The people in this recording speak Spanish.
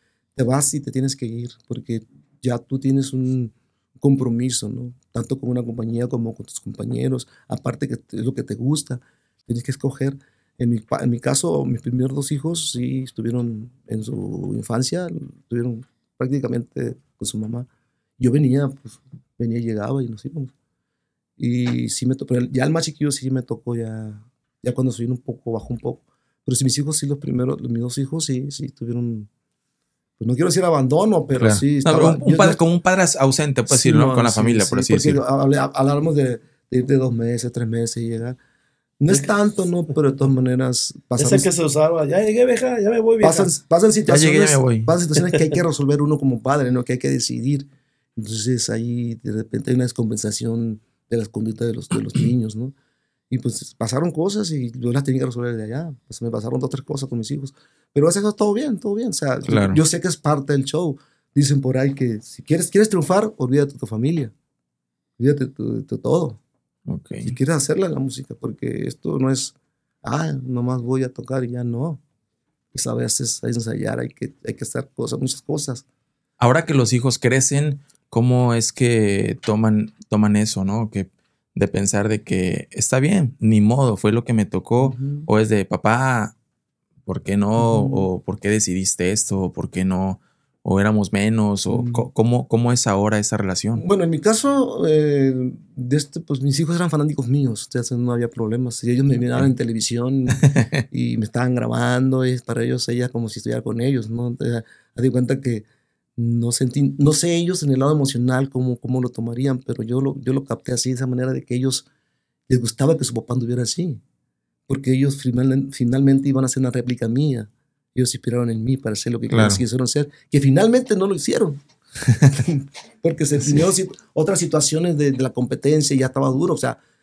te vas y te tienes que ir porque ya tú tienes un compromiso, ¿no? Tanto con una compañía como con tus compañeros, aparte que es lo que te gusta, tienes que escoger. En mi, en mi caso, mis primeros dos hijos sí estuvieron en su infancia, estuvieron prácticamente con su mamá. Yo venía, pues venía, llegaba y nos íbamos. Y sí me tocó, ya el más chiquillo sí me tocó ya, ya cuando subí un poco, bajó un poco. Pero si mis hijos sí, los primeros, mis dos hijos sí, sí tuvieron, pues no quiero decir abandono, pero sí. un, padre, como un padre ausente, pues sí, ¿no? Con la familia, por así decirlo. Hablamos de, de, de, dos meses, tres meses y llegar. No es tanto, ¿no? Pero de todas maneras... Ese que se usaba, ya llegué, vieja, ya me voy, vieja. Pasan, pasan situaciones, pasan situaciones que hay que resolver uno como padre, ¿no? Que hay que decidir. Entonces ahí de repente hay una descompensación de las conductas de los, de los niños, ¿no? Y pues pasaron cosas y yo las tenía que resolver de allá. Pues me pasaron dos, tres cosas con mis hijos. Pero eso todo bien, todo bien. O sea, yo, sé que es parte del show. Dicen por ahí que si quieres, quieres triunfar, olvídate de tu familia. Olvídate de, de todo. Okay. Si quieres hacerla la música, porque esto no es, ah, nomás voy a tocar y ya no. Pues a veces hay que ensayar, hay que, hay que hacer cosas, muchas cosas. Ahora que los hijos crecen, ¿cómo es que toman, toman eso, no? Que de pensar de que está bien, ni modo, fue lo que me tocó, o es de papá, ¿por qué no? O ¿por qué decidiste esto? ¿O por qué no? o éramos menos? ¿O cómo, cómo es ahora esa relación? Bueno, en mi caso, eh, de este, pues mis hijos eran fanáticos míos, o sea, no había problemas. Y ellos me miraban en televisión y me estaban grabando, y para ellos ella como si estuviera con ellos, ¿no? Entonces, di cuenta que no sentí, no sé ellos en el lado emocional cómo, cómo lo tomarían, pero yo lo, yo lo capté así, de esa manera de que ellos les gustaba que su papá anduviera así, porque ellos finalmente iban a hacer una réplica mía ellos se inspiraron en mí para hacer lo que quisieron ser, que finalmente no lo hicieron. Porque se definió otras situaciones de, la competencia y ya estaba duro. O sea,